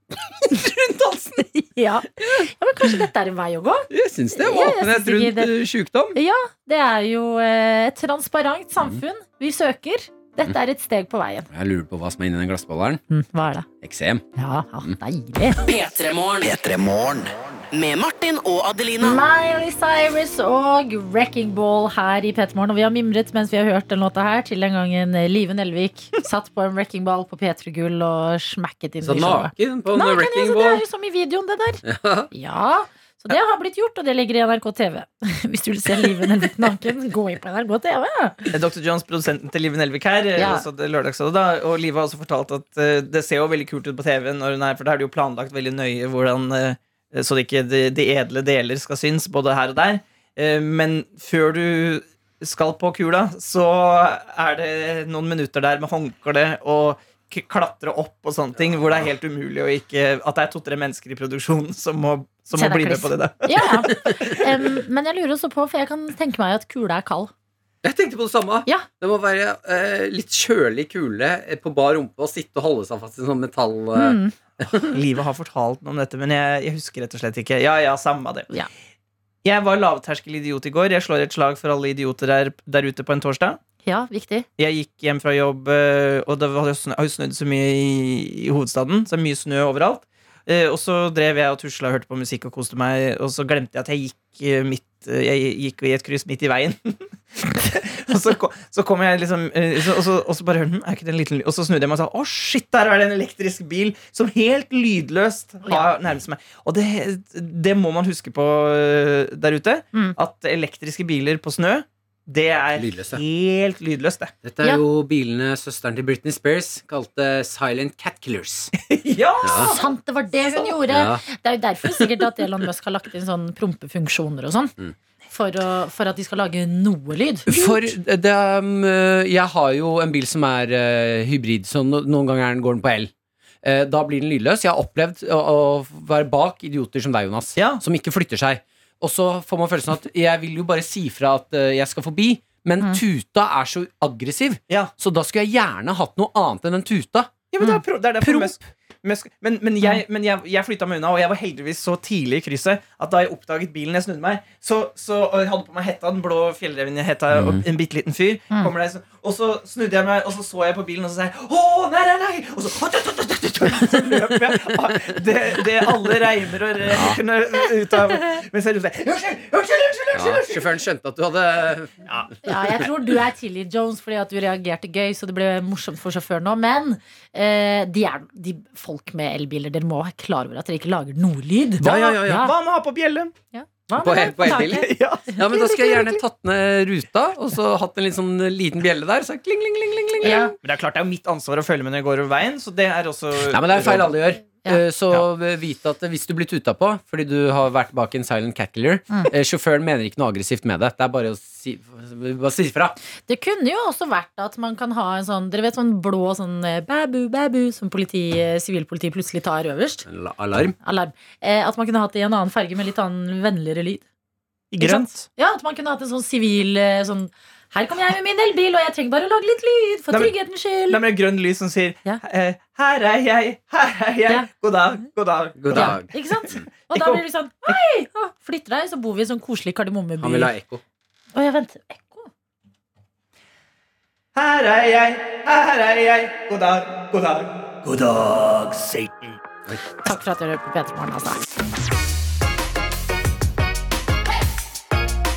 rundt halsen? ja. ja. Men kanskje dette er en vei å gå? Jeg syns det. Ja, jeg synes Åpenhet ikke rundt det- eh, sykdom. Ja, det er jo eh, et transparent samfunn vi søker. Dette er et steg på veien. Jeg lurer på hva som er inni den glassbeholderen. Mm. hva er det? Eksem. Ja, deilig. P3morgen. Med Martin og Adelina. Miley Cyrus og Wrecking Ball her i P3morgen. Og vi har mimret mens vi har hørt den låta her, til den gangen Live Nelvik satt på en wrecking ball på P3 Gull og smakket inn Så i showet. naken på en Naken, wrecking altså, Det ball. er jo som i videoen, det der. Ja. Ja, så det har blitt gjort, og det ligger i NRK TV. Hvis du vil se Live Nelvik naken, gå inn på NRK TV. Dr. Jones, Eh, produsenten til Live Nelvik her. eh, Ja. også det lørdagsrådet da, og Live har også fortalt at eh, det ser jo veldig kult ut på TV, når hun er, for da er det jo planlagt veldig nøye hvordan eh, Så det ikke de, de edle deler skal synes, både her og der. Eh, Men før du skal på kula, så er det noen minutter der med håndkle og k- klatre opp og sånne ting, hvor det er helt umulig å ikke At det er to-tre mennesker i produksjonen som må, som Se må deg bli med kliss. på det. Da. Ja, ja. Em, men jeg lurer også på, for jeg kan tenke meg at kula er kald. Jeg tenkte på det samme. Det må være eh, litt kjølig kule eh, på bar rumpe og sitte og holde seg fast i sånn metall... Mm. eh. Livet har fortalt meg om dette, men jeg, jeg husker rett og slett ikke. Ja, ja, samme det. Ja. Jeg var lavterskel idiot i går. Jeg slår et slag for alle idioter der, der ute på en torsdag. Ja, viktig. Jeg gikk hjem fra jobb, eh, og det var- det har jo snødd så mye i, i hovedstaden. Så det er mye snø overalt. Eh, Og så drev jeg og tusla og hørte på musikk og koste meg, og så glemte jeg at jeg gikk, eh, midt, eh, jeg gikk i et kryss midt i veien. og så kom, så kom jeg liksom eh, så, og, så, og så bare hørte den, er ikke det en liten lyd? Og så snudde jeg meg og sa å shit, der er det en elektrisk bil som helt lydløst har nærmest meg. Og det, det må man huske på eh, der ute, at elektriske biler på snø, det er helt lydløst, det. Dette er jo bilene søsteren til Britney Spears kalte Silent Cat Killers. ja! Sant, det var det hun gjorde! Ja. Det er jo derfor sikkert at Elon Musk har lagt inn sånn prompefunksjoner og sånn. Mm. For, å, for at de skal lage noe lyd. For det, um, jeg har jo en bil som er eh, hybrid, så no, noen ganger er den- går den på el. Eh, da blir den lydløs. Jeg har opplevd å, å være bak idioter som deg, Jonas, som ikke flytter seg. Og så får man følelsen at jeg vil jo bare si fra at eh, jeg skal forbi, men tuta er så aggressiv, så da skulle jeg gjerne hatt noe annet enn en tuta. Ja, men det er, pro det er derfor Musk- Musk- Men, men, jeg, men jeg, jeg flytta meg unna, og jeg var heldigvis så tidlig i krysset at da jeg oppdaget bilen jeg snudde meg, så, så og jeg hadde på meg hetta, den blå fjellrevenhetta, Mm. og en bitte liten fyr. Kommer der, sånn- og så snudde jeg meg, og så så jeg på bilen, og så sa jeg Å, nei, nei, nei! Og så, så løp jeg. Ah, Det, det alle reimer og rekene ut av Mens jeg ropte Unnskyld! Unnskyld! Unnskyld! Ja, sjåføren skjønte at du hadde Ja, jeg tror du er tilgitt Jones fordi at du reagerte gøy, så det ble morsomt for sjåføren òg. Men eh, de er, de, folk med elbiler, dere må være klar over at dere ikke lager noe lyd. Ja, ja, ja, ja. Hva med å ha på bjelle? Hva På, med he- det? på elbilen. Taket? Ja. men da skulle jeg gjerne tatt ned ruta, og så hatt en litt sånn liten bjelle der. Så kling, kling, kling, kling, kling. Men det er klart det er jo mitt ansvar å følge med når jeg går over veien, så det er også Nei, men det er feil alle gjør. Eh, Så vite at hvis du blir tuta på fordi du har vært bak en silent cat killer Mm. eh, Sjåføren mener ikke noe aggressivt med det. Det er bare å si, bare si fra. Det kunne jo også vært at man kan ha en sånn Dere vet sånn blå sånn eh, bæbu, bæbu, som politi, eh, sivilpolitiet plutselig tar øverst. La- Alarm. Alarm. Eh, at man kunne hatt det i en annen farge med litt annen vennligere lyd. Ikke Grønt. sant? Ja, at man kunne hatt en sånn sivil eh, sånn Her kommer jeg med min elbil, og jeg trenger bare å lage litt lyd for Nei, men- trygghetens skyld. Det er med grønn lys som sier eh, Her er jeg, her er jeg. God dag, god dag. God dag. Ikke sant? Og Ikke da om- blir du sånn Hei! Å, Flytter deg, så bor vi i en sånn koselig kardemommeby. Han vil ha ekko. Å, ja, vent. Her er jeg, her er jeg. God dag, god dag. God dag, Satan. Takk for at dere hører på P3 Morgen, altså.